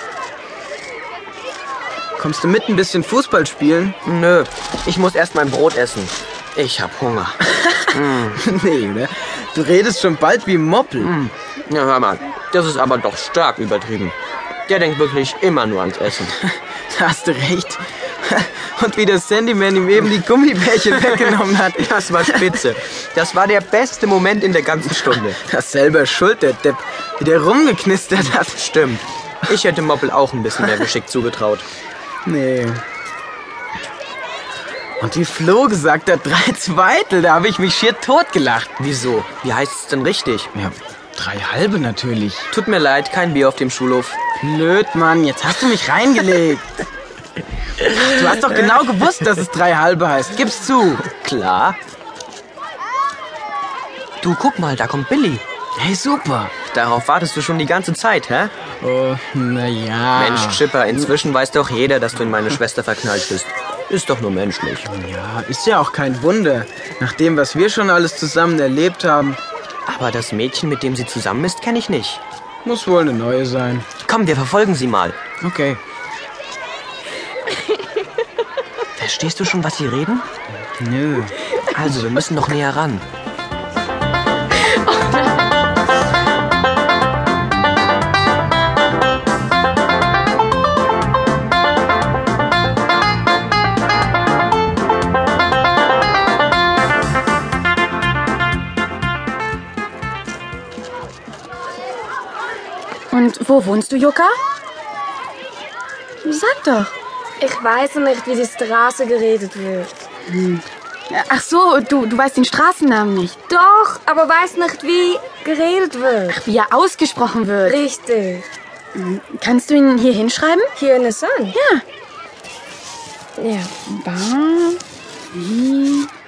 Kommst du mit ein bisschen Fußball spielen? Nö, ich muss erst mein Brot essen. Ich hab Hunger. nee, ne? Du redest schon bald wie Moppel. Ja, Hm, hör mal, das ist aber doch stark übertrieben. Der denkt wirklich immer nur ans Essen. Da hast du recht. Und wie der Sandyman ihm eben die Gummibärchen weggenommen hat. Das war spitze. Das war der beste Moment in der ganzen Stunde. Das ist selber schuld, der Depp. Wie der rumgeknistert hat. Stimmt. Ich hätte Moppel auch ein bisschen mehr Geschick zugetraut. Nee. Und wie Flo gesagt hat, drei Zweitel, da habe ich mich schier totgelacht. Wieso? Wie heißt es denn richtig? Ja, drei halbe natürlich. Tut mir leid, kein Bier auf dem Schulhof. Blöd, Mann, jetzt hast du mich reingelegt. Du hast doch genau gewusst, dass es drei halbe heißt. Gib's zu. Klar. Du, guck mal, da kommt Billy. Hey, super. Darauf wartest du schon die ganze Zeit, hä? Oh, naja. Mensch, Chipper, inzwischen weiß doch jeder, dass du in meine Schwester verknallt bist. Ist doch nur menschlich. Ja, ist ja auch kein Wunder. Nach dem, was wir schon alles zusammen erlebt haben, Aber das Mädchen, mit dem sie zusammen ist, kenne ich nicht. muss wohl eine neue sein. Komm, wir verfolgen sie mal. Okay. Verstehst du schon, was sie reden? Nö. Also, wir müssen noch näher ran. Und wo wohnst du, Jukka? Sag doch. Ich weiß nicht, wie die Straße geredet wird. Ach so, du, du weißt den Straßennamen nicht. Doch, aber weiß nicht, wie geredet wird. Wie er ausgesprochen wird. Richtig. Kannst du ihn hier hinschreiben? Hier in der Sonne. Ja. Ja. Bahn. Ah, Wie-